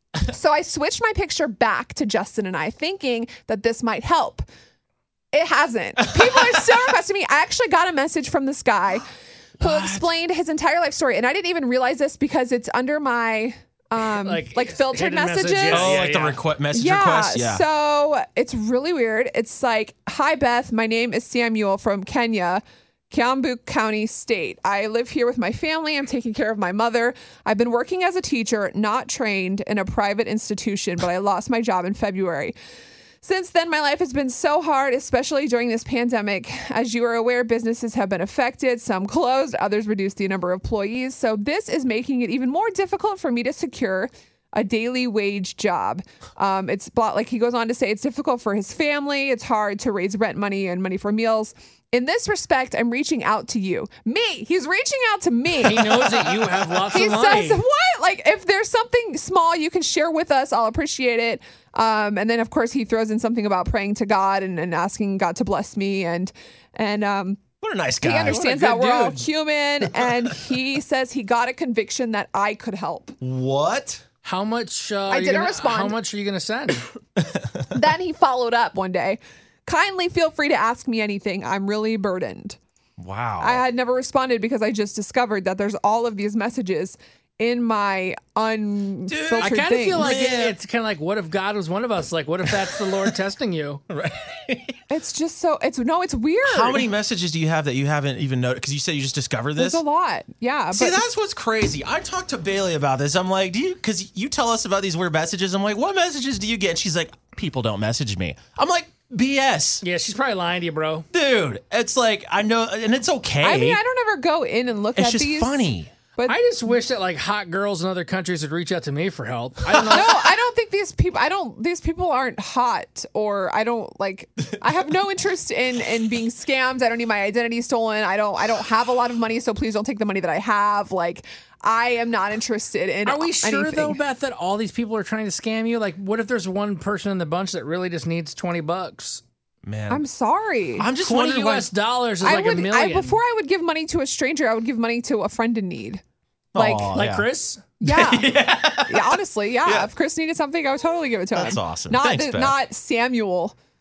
So I switched my picture back to Justin and I, thinking that this might help. It hasn't. People are still requesting me. I actually got a message from this guy who explained his entire life story, and I didn't even realize this because it's under my um like, filtered hidden messages. messages. Oh, Yeah, like the yeah. request message Yeah, request. Yeah. So it's really weird. It's like, hi Beth, my name is Samuel from Kenya. Kiambu County State. I live here with my family. I'm taking care of my mother. I've been working as a teacher, not trained in a private institution, but I lost my job in February. Since then, my life has been so hard, especially during this pandemic. As you are aware, businesses have been affected, some closed, others reduced the number of employees. So, this is making it even more difficult for me to secure a daily wage job. Um, it's blo- like he goes on to say it's difficult for his family, it's hard to raise rent money and money for meals. In this respect, I'm reaching out to you. Me. He's reaching out to me. He knows that you have lots He of money. says, "What? Like, if there's something small you can share with us, I'll appreciate it." Um, and then, of course, he throws in something about praying to God and, and asking God to bless me, and and um, What a nice guy. he understands good that we're all dude. human. and he says he got a conviction that I could help. What? how much? Uh, I are you didn't gonna- respond. How much are you going to send? then he followed up one day Kindly feel free to ask me anything. I'm really burdened. Wow. I had never responded because I just discovered that there's all of these messages in my unfiltered I kind of things. feel like it- it's kind of like, what if God was one of us? Like, what if that's the Lord testing you? it's just so it's no, it's weird. How many messages do you have that you haven't even noticed? Because you said you just discovered this. There's a lot. Yeah. See, that's what's crazy. I talked to Bailey about this. I'm like, do you, because you tell us about these weird messages. I'm like, what messages do you get? And she's like, people don't message me. I'm like, BS. Yeah, she's probably lying to you, bro. Dude, it's like, I know, and it's okay. I mean, I don't ever go in and look it's at just these. funny. But I just wish that like hot girls in other countries would reach out to me for help. I don't no, know. I don't think these people. I don't. These people aren't hot, or I don't like. I have no interest in in being scammed. I don't need my identity stolen. I don't. I don't have a lot of money, so please don't take the money that I have. Like, I am not interested in. Are we sure anything. though, Beth, that all these people are trying to scam you? Like, what if there's one person in the bunch that really just needs twenty bucks? Man. I'm sorry. I'm just Twenty wondering why- U.S. dollars is I like would. a I, million. before I would give money to a stranger, I would give money to a friend in need. Like, Aw, like yeah. Chris, yeah. Yeah, honestly, yeah. If Chris needed something, I would totally give it to him. That's awesome. Not Thanks, that- Beth. not Samuel.